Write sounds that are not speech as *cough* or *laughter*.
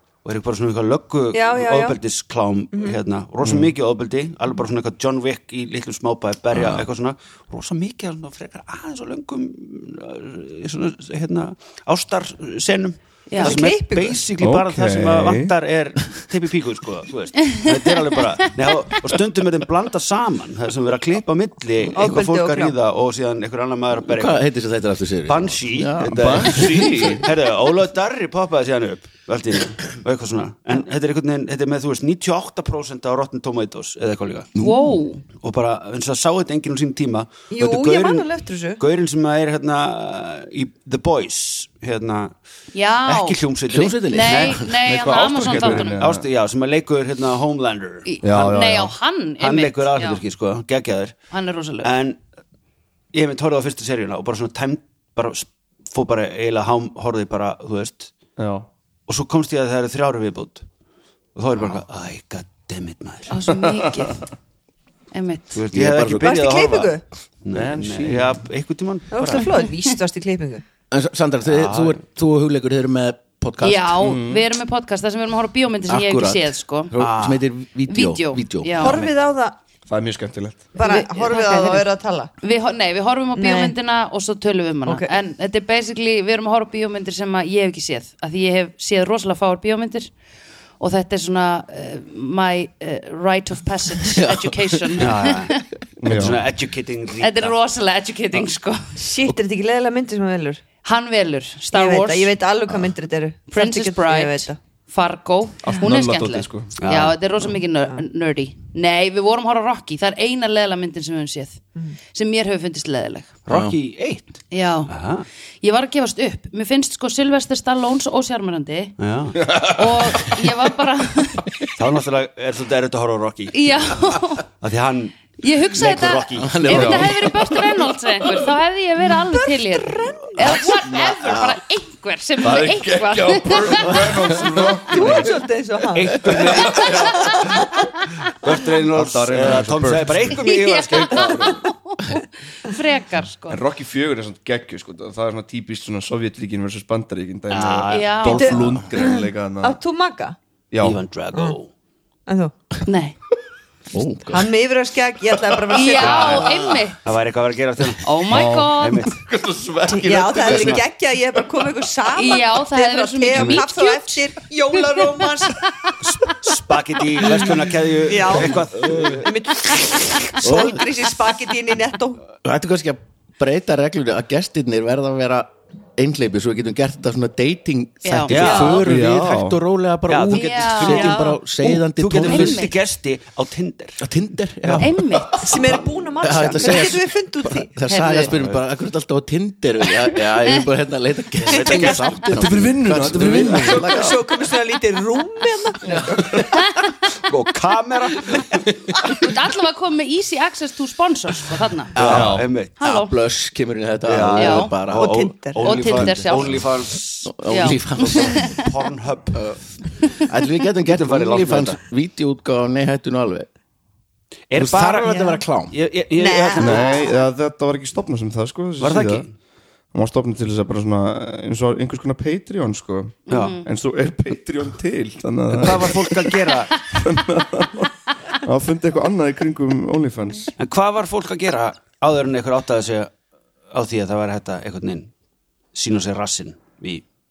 og er bara svona eitthvað löggu Já, já, Mhm. já. ofbeldisklám hérna, rosa mikið ofbeldi alveg bara svona eitthvað John Wick í litlum smábæði berja eitthvað svona, rosa mikið svona, frekar aðeins og löngum uh, svona, hérna, ástarsenum Já. það sem er Klippingu. basically bara Ok. það sem að vantar er teipi píku sko, þú veist þetta er alveg bara, nei, og, og stundum er þeim blanda saman, það sem verið að klippa á milli Ofbeldi eitthvað fólk og að klám. ríða og síðan einhver annar maður að berja Hvað heitir þess að þetta er aftur sér? Banshee Já, þetta er- Herðu, Ólaf Darri poppaði síðan upp allt í einu, og eitthvað svona en þetta er einhvern veginn, þetta er með þú veist 98% á Rotten Tomatoes eða eitthvað líka Wow, og bara, eins og það sá þetta enginn á sínum tíma og þetta Jú, er ég man gaurinn- alveg eftir þessu. gaurinn sem er hérna í The Boys hérna, Já. ekki hljómsveitinni Hljómsveitinni? Nei, nei, Nei, hann hvað, Amazon ástargetinn, þáttunum ja. Ástu, já, sem að leikur hérna Homelander Í- Já, já, Nei, já. á hann hann einmitt. leikur Já. aðhaldurki, sko, geggjaður Hann er rosalega en ég mynd horfði á fyrstu seríuna og bara svona tæm, bara s- fór bara eiginlega hám, horfði bara, þú veist Já. og svo komst ég að það eru þrjáru viðbútt og þá er bara eitthvað, æ, goddammit maður á svo mikið einmitt þú veist, Ég ég hef er bara ekki svo- Varst byrjað í að horfa klippingu? Nei, nei, já, einhvern tímann Það var alltaf flóð, víst varst í klippingu En S- Sandra, þið, þú, er, þú og hugleikur, þið eru með podcast já, við erum með podcast þar sem við erum að horfa á bíómyndir sem Akkúrat. ég hef ekki séð sko. Þú- Sem heitir Vídeó Vídeó, já. Horfið á það, Það er mjög skemmtilegt bara Við- horfið á það og eru að tala við, hor- nei, við horfum á Nei. bíómyndina og svo tölum við um hana Ok. en þetta er basically, við erum að horfa á bíómyndir sem að ég hef ekki séð, af því ég hef séð rosalega fáar bíómyndir og þetta er svona uh, my uh, right of *laughs* passage education þetta er svona educating Rita. *laughs* þetta er rosalega educating sko. Shit, er þetta ekki leðilega myndir sem þú velur? hann velur Star ég veit, Wars, það, ég veit alveg hvað myndir þetta eru Princess Þetta getur- ég veit Bride það. Fargo, Allt hún er nölladótið, skemmtileg sko. já, þetta er rosa mikið ner- nerdy nei, við vorum að horfa á Rocky, það er eina leðla myndin sem við höfum séð, Mm. sem mér hefur fundist leðileg Rocky 1 já, ég var að gefast upp mér finnst sko Sylvester Stallone svo ósjarmerandi já. og ég var bara *laughs* *laughs* þá náttúrulega er svolítið erut að horfa á Rocky já, af því hann ég hugsaði Leikur Rocky. þetta Hann ef þetta hefði verið Burt Reynolds eða einhver, þá hefði ég verið alveg til í þetta eða whatever, bara einhver sem er eitthvað Þú er svolítið eins og hann einhver með Burt Reynolds Alltaf Reynolds eða og Tom Burt. Sæði bara einhver með *laughs* Já. yfir að skemmta frekar sko En Rocky 4 er svona geggju sko. Það er svona típist svona Sovjetríkin versus Bandaríkin dæmi. um Ah, já. Dolph Bíddu. Lundgren leika Á hana. þú maga? Já, Ivan Drago En þú? nei, Hann með yfir að skegg, ég ætlaði bara að fara að setja já, einmitt það væri eitthvað að vera að gera til oh my god einmitt Já, það hefði verið geggja, ég hef bara komið ykkur saman Já, það hefði verið svo mikið mikið mýkjút. Kaffi á eftir, jólarómans *laughs* spagetti, verslunakeðju Já. eitthvað Sólgrísi spagettín í nettó Þú ætti kannski að breyta reglunni að gestirnir verða að vera einhleipi svo við getum gert þetta svona dating þætti, Já. við Já. förum Já. við hægt og rólega bara Já, þú út, getur- setjum Já. bara á seiðandi Þú getur tónlist. fyrsti gesti á Tinder á Tinder já. einmitt sem eru búin að Já, matcha ég ætla að hvernig segja- getum við fundið út því það sagði að spyrjum bara, akkur er þetta alltaf á Tinder já, já, ég er bara hérna að leita gesting þetta Þetta er fyrir vinnuna, þetta er fyrir vinnuna. svo komum svona lítið rúmi hérna. og kamera Þú ert allavega að koma með easy access to sponsors sko, þarna Já, einmitt Halló blöss kemur inn í þetta Já. og Já. bara Og Tinder. Ó- Og Tinder OnlyFans- sjálf. OnlyFans, Já. OnlyFans Pornhub Ætlum við getum gert Getum farið langt með OnlyFans þetta. vídeoútgáð nei, hættu nú alveg Er Þú þarf ekki að vera klám. Ég- ég- ég- ég- Nei. Nei, ja, þetta var ekki stopnað sem það sko þessi Var það síða. ekki? Hún var stopnað til þess að bara svona eins og einhvers konar Patreon sko Já. Mhm. En svo er Patreon til Þannig að Hvað var fólk að gera það fundi eitthvað annað í kringum OnlyFans En hvað var fólk að gera áður en einhver áttaði sig á því að það var þetta einhvern veginn sín og sér rassin í